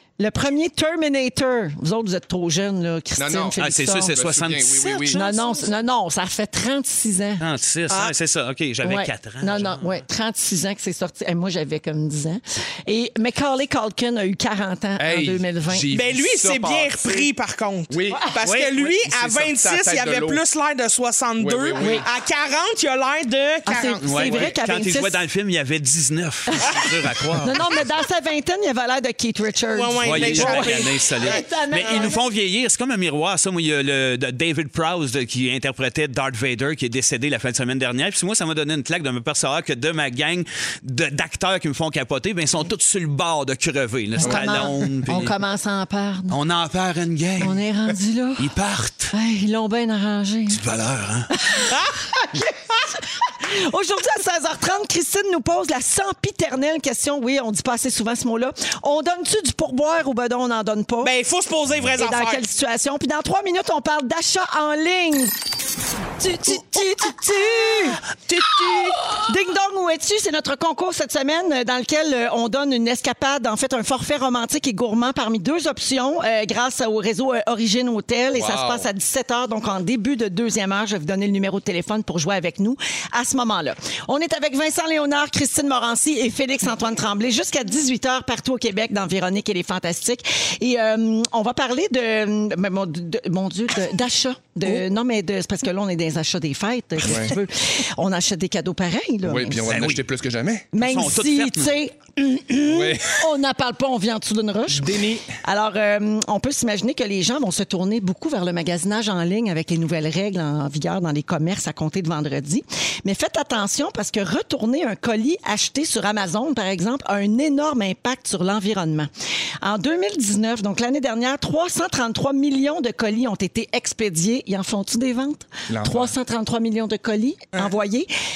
Le premier Terminator. Vous autres, vous êtes trop jeunes, là, Christine. Non, non. Félix Ah, c'est sûr, Thorne. c'est Je me souviens, oui, oui, oui. 77, Non, non, c'est- non, non, ça fait 36 ans. 36, Ah. hein, c'est ça. OK, j'avais Ouais. 4 ans. Non, non, ouais, 36 ans que c'est sorti. Et moi, j'avais comme 10 ans. Et Macaulay Culkin a eu 40 ans Hey, en 2020. j'ai Ben, vu lui, il ça s'est bien passer. repris, par contre. Oui. Parce Oui, que lui, oui, il s'est à sorti la 26, tête il de avait l'eau. plus l'air de 62. Oui, oui, oui. À 40, il a l'air de Ah, 40. Ouais, ouais. Quand il jouait dans le film, il y avait 19. C'est dur à croire. Non, non, mais dans sa vingtaine, il avait l'air de Keith Richards. Ouais, il est magané, solide. Mais hein. ils nous font vieillir. C'est comme un miroir, ça. Moi, il y a le, de David Prowse de- qui interprétait Darth Vader, qui est décédé la fin de semaine dernière. Puis moi, ça m'a donné une claque de me percevoir que de ma gang de- d'acteurs qui me font capoter, ben, ils sont tous sur le bord de crever. Le On Stallone. commence- on puis- commence à en perdre. On en perd une gang. On est rendu là. Ils partent. Hey, ils l'ont bien arrangé. C'est de valeur, hein? Aujourd'hui, à 16h30, Christine nous pose la sempiternelle question. Oui, on dit pas assez souvent ce mot-là. On donne-tu du pourboire ou ben non, on n'en donne pas? Ben, il faut se poser les vraies Et dans affaires. quelle situation? Puis dans trois minutes, on parle d'achat en ligne. Tu, tu, tu, tu, tu. Tu, tu. Ding dong, où es-tu? C'est notre concours cette semaine euh, dans lequel euh, on donne une escapade, en fait, un forfait romantique et gourmand parmi deux options euh, grâce au réseau euh, Origine Hôtel. Et ça se Wow. passe à 17h, donc en début de deuxième heure. Je vais vous donner le numéro de téléphone pour jouer avec nous à ce moment-là. On est avec Vincent Léonard, Christine Morancy et Félix-Antoine Tremblay jusqu'à 18h partout au Québec dans Véronique et les Fantastiques. Et euh, on va parler de, mais mon, de- mon Dieu, de- d'achat. De, Non, mais de- c'est parce que là, on est dans les achats des fêtes. si Ouais. tu veux. On achète des cadeaux pareils. Là. Oui, puis on va Ben en oui. acheter plus que jamais. Même si, tu sais, hum, hum, Oui. on n'en parle pas, on vient en dessous d'une roche. Alors, euh, on peut s'imaginer que les gens vont se tourner beaucoup vers le magasinage en ligne avec les nouvelles règles en vigueur dans les commerces à compter de vendredi. Mais faites attention parce que retourner un colis acheté sur Amazon, par exemple, a un énorme impact sur l'environnement. En 2019, donc l'année dernière, 333 millions de colis ont été expédiés. Ils en font-tu des ventes? L'enfer. 333 millions de colis Hein? envoyés.